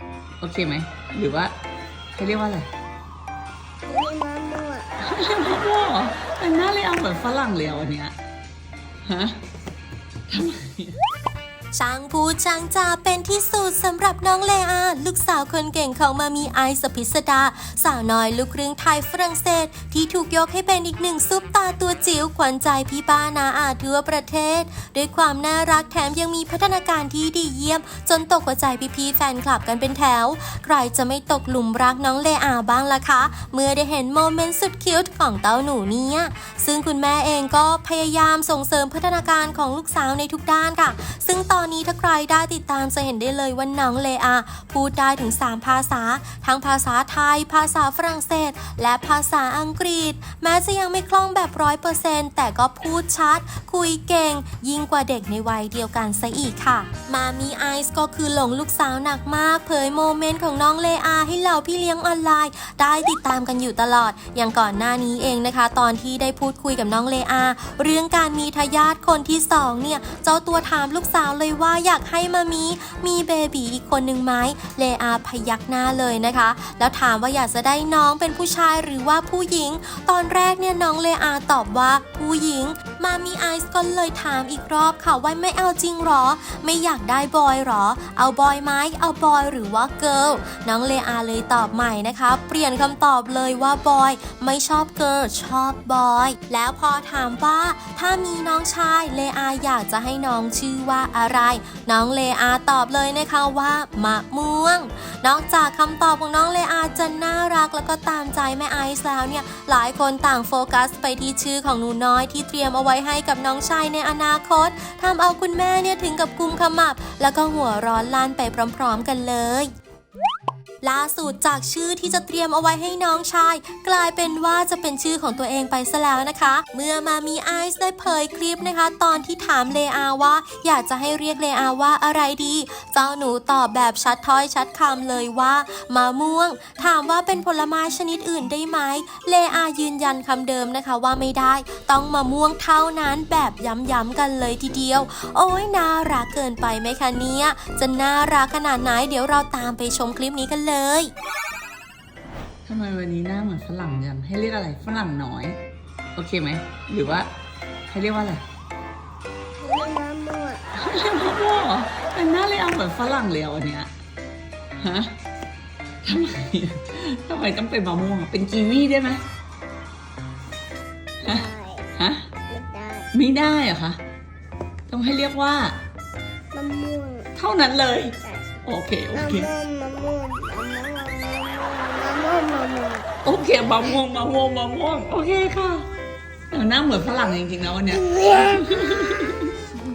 โอเคไหม หรือว่าให้เรียกว่าอะไรมีมะม่วงเรียกมะม่วงเหรอหน้าเลยเอาเหมือนฝรั่งเลยอ่วันนี้ฮะทำไม ช่างพูดช่างจาเป็นที่สุดสำหรับน้องเลอา ลูกสาวคนเก่งของมามีไอซ์สพิสดา สาวน้อยลูกครึ่งไทยฝรั่งเศส ที่ถูกยกให้เป็นอีกหนึ่งซุปตาตัวจิ๋วขวัญใจพี่ป้านาอาทั่วประเทศ ด้วยความน่ารักแถมยังมีพัฒนาการที่ดีเยี่ยม จนตกหัวใจพี่ๆแฟนคลับกันเป็นแถว ใครจะไม่ตกหลุมรักน้องเลอาบ้างล่ะคะ เมื่อได้เห็นโมเมนต์สุดคิ้วของเต้าหนูเนี่ยซึ่งคุณแม่เองก็พยายามส่งเสริมพัฒนาการของลูกสาวในทุกด้านค่ะ ซึ่งตอนนี้ถ้าใครได้ติดตามจะเห็นได้เลยว่าน้องเลอา พูดได้ถึง 3 ภาษา ทั้งภาษาไทย ภาษาฝรั่งเศส และภาษาอังกฤษ แม้จะยังไม่คล่องแบบร้อยเปอร์เซ็นต์แต่ก็พูดชัด คุยเก่ง ยิ่งกว่าเด็กในวัยเดียวกันซะอีกค่ะ มามีไอซ์ก็คือหลงลูกสาวหนักมาก เผยโมเมนต์ของน้องเลอาให้เหล่าพี่เลี้ยงออนไลน์ ได้ติดตามกันอยู่ตลอด อย่างก่อนหน้านี้เองนะคะ ตอนที่ได้พูดคุยกับน้องเลอา เรื่องการมีทายาทคนที่สองเนี่ยเจ้าตัวถามลูกสาวเลยว่าอยากให้มามีมีเบบีอีกคนหนึ่งไหมเลอาพยักหน้าเลยนะคะ แล้วถามว่าอยากจะได้น้องเป็นผู้ชายหรือว่าผู้หญิง ตอนแรกเนี่ยน้องเลอาตอบว่าผู้หญิง มามีไอซ์ก็เลยถามอีกรอบค่ะว่าไม่เอาจริงหรอ ไม่อยากได้บอยหรอ เอาบอยไหมเอาบอยหรือว่าเกิร์ลน้องเลอาเลยตอบใหม่นะคะ เปลี่ยนคำตอบเลยว่าบอยไม่ชอบเกิร์ลชอบบอย แล้วพอถามว่าถ้ามีน้องชายเลอาอยากจะให้น้องชื่อว่าอะไรน้องเลอาตอบเลยนะคะว่ามะม่วง นอกจากคำตอบของน้องเลอาจะน่ารักแล้วก็ตามใจแม่ไอซ์แล้วเนี่ยหลายคนต่างโฟกัสไปที่ชื่อของหนูน้อยที่เตรียมเอาไว้ให้กับน้องชายในอนาคตทำเอาคุณแม่เนี่ยถึงกับกุมขมับ แล้วก็หัวร้อนลั่นไปพร้อม ๆ กันเลย ล่าสุดจากชื่อที่จะเตรียมเอาไว้ให้น้องชาย กลายเป็นว่าจะเป็นชื่อของตัวเองไปซะแล้วนะคะ เมื่อมามีไอซ์ได้เผยคลิปนะคะ ตอนที่ถามเลอาว่า อยากจะให้เรียกเลอาว่าอะไรดี เจ้าหนูตอบแบบชัดถ้อยชัดคำเลยว่ามะม่วง ถามว่าเป็นผลไม้ชนิดอื่นได้ไหมเลอายืนยันคำเดิมนะคะว่าไม่ได้ ต้องมะม่วงเท่านั้นแบบย้ำๆกันเลยทีเดียว โอ้ยน่ารักเกินไปไหมคะเนี่ยจะน่ารักขนาดไหนเดี๋ยวเราตามไปชมคลิปนี้กันเลยทำไมวันนี้หน้าเหมือนฝรั่งจังให้เรียกอะไรฝรั่งน้อย โอเคไหม หรือว่าเขาเรียกว่าอะไรนี่มะม่วงเรียกว่าพ่อเหรอแต่หน้าเลยเอาเหมือนฝรั่งเลยอะวันเนี้ยฮะทำไมทำไมต้องเป็นมะม่วงอะเป็นกีวีได้ไหมได้ฮะไม่ได้ไม่ได้เหรอะคะต้องให้เรียกว่ามะม่วงเท่านั้นเลยใช่โอเค โอมะเคม่วงมะม่วง โอเคมะม่วงมะม่วงมะม่วงโอเคค่ะแต่หน้าเหมือนฝรั่งจริงๆนะวันเนี้ย